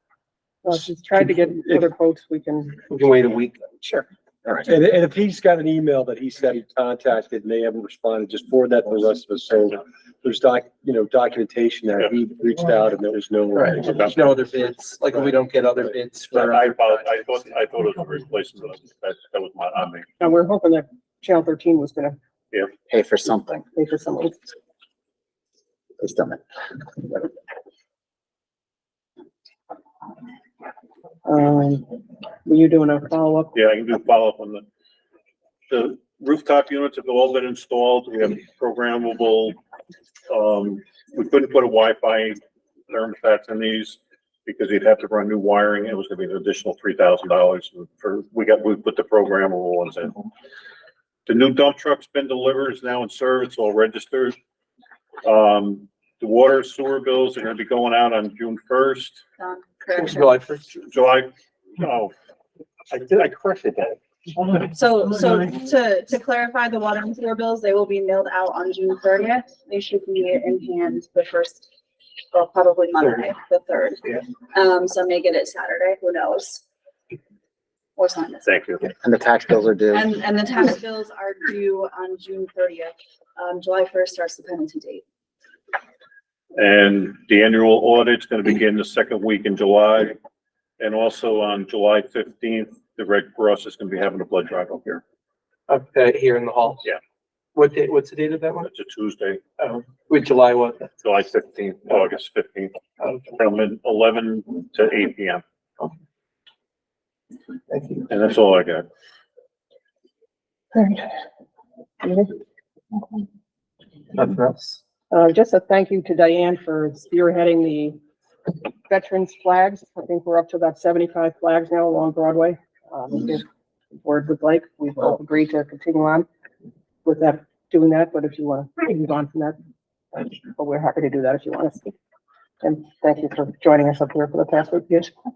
Well, if you tried to get other quotes, we can. we can wait a week. Sure. All right. And, and if he's got an email that he said he contacted and they haven't responded, just forward that to the rest of us. So there's doc, you know, documentation that he reached out and there was no. Right, there's no other bids, like if we don't get other bids for. uh, I apologize, I thought, I thought it was a replacement, that, that was my, I mean, And we're hoping that Channel thirteen was gonna pay for something. pay for some of it. It's done it. Um, were you doing a follow-up? yeah, I can do follow-up on the, the rooftop units have all been installed, we have programmable, um, we couldn't put a Wi-Fi thermostats in these because you'd have to run new wiring, it was gonna be an additional three thousand dollars for, we got, we put the programmable ones in. The new dump truck's been delivered, it's now in service, all registered. Um, the water sewer bills are gonna be going out on June first. Um, correction. July first. July, oh, I did, I corrected that. So, so to, to clarify, the water and sewer bills, they will be mailed out on June thirtieth. They should be in hand the first, well, probably Monday, the third. Yeah. Um, so may get it Saturday, who knows? Or Sunday. Thank you. And the tax bills are due. And, and the tax bills are due on June thirtieth. Um, July first starts the penalty date. And the annual audit's gonna begin the second week in July. And also on July fifteenth, the Red Cross is gonna be having a blood drive up here. Up uh, here in the hall. Yeah. What date, what's the date of that one? It's a Tuesday, Oh, with July what? July fifteenth, August fifteenth, Oh, from eleven to eight P M. Thank you. And that's all I got. Nothing else? Uh, just a thank you to Diane for spearheading the veterans flags. I think we're up to about seventy-five flags now along Broadway. Um, if the board would like, we've all agreed to continue on with that, doing that, but if you want to move on from that, but we're happy to do that if you want us to. And thank you for joining us up here for the past week, yes.